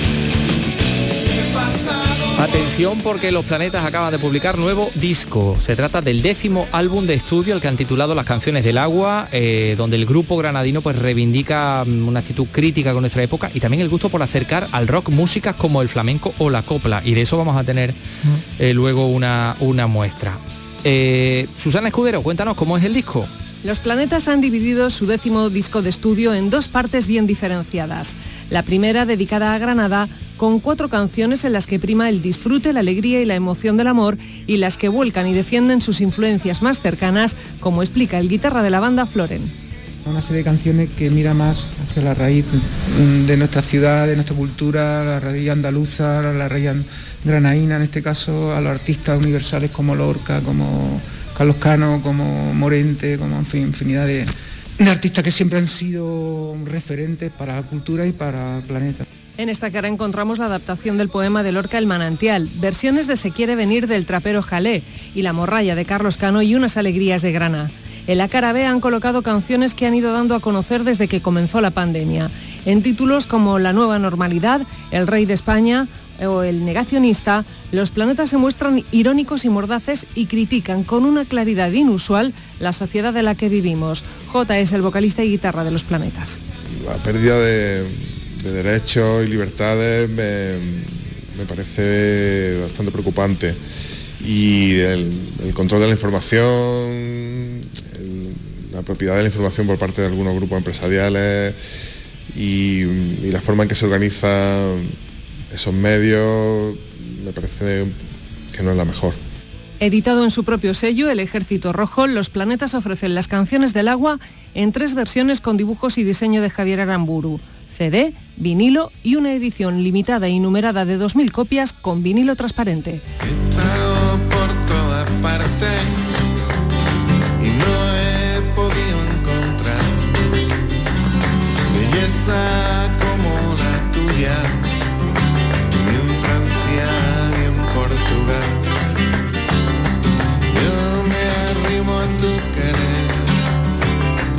Atención porque Los Planetas acaban de publicar nuevo disco. Se trata del décimo álbum de estudio, el que han titulado Las canciones del agua, eh, donde el grupo granadino pues reivindica mm, una actitud crítica con nuestra época y también el gusto por acercar al rock músicas como el flamenco o la copla. Y de eso vamos a tener mm. eh, luego una, una muestra. Eh, Susana Escudero, cuéntanos cómo es el disco. Los planetas han dividido su décimo disco de estudio en dos partes bien diferenciadas. La primera, dedicada a Granada, con cuatro canciones en las que prima el disfrute, la alegría y la emoción del amor y las que vuelcan y defienden sus influencias más cercanas, como explica el guitarra de la banda Floren. Una serie de canciones que mira más hacia la raíz de nuestra ciudad, de nuestra cultura, la raíz andaluza, la raíz granaína en este caso, a los artistas universales como Lorca, como Carlos Cano, como Morente, como infinidad de, artistas que siempre han sido referentes para la cultura y para el planeta. En esta cara encontramos la adaptación del poema de Lorca El Manantial, versiones de Se quiere venir del trapero Jalé y La morralla de Carlos Cano y unas alegrías de Grana. En la cara B han colocado canciones que han ido dando a conocer desde que comenzó la pandemia. En títulos como La nueva normalidad, El rey de España o El negacionista, los planetas se muestran irónicos y mordaces y critican con una claridad inusual la sociedad de la que vivimos. J es el vocalista y guitarra de los planetas. La pérdida de, derechos y libertades me, me parece bastante preocupante y el, control de la información, la propiedad de la información por parte de algunos grupos empresariales y, la forma en que se organizan esos medios me parece que no es la mejor. Editado en su propio sello, El Ejército Rojo, Los Planetas ofrecen las canciones del agua en tres versiones con dibujos y diseño de Javier Aramburu. CD, vinilo y una edición limitada y numerada de 2.000 copias con vinilo transparente. y no he podido encontrar belleza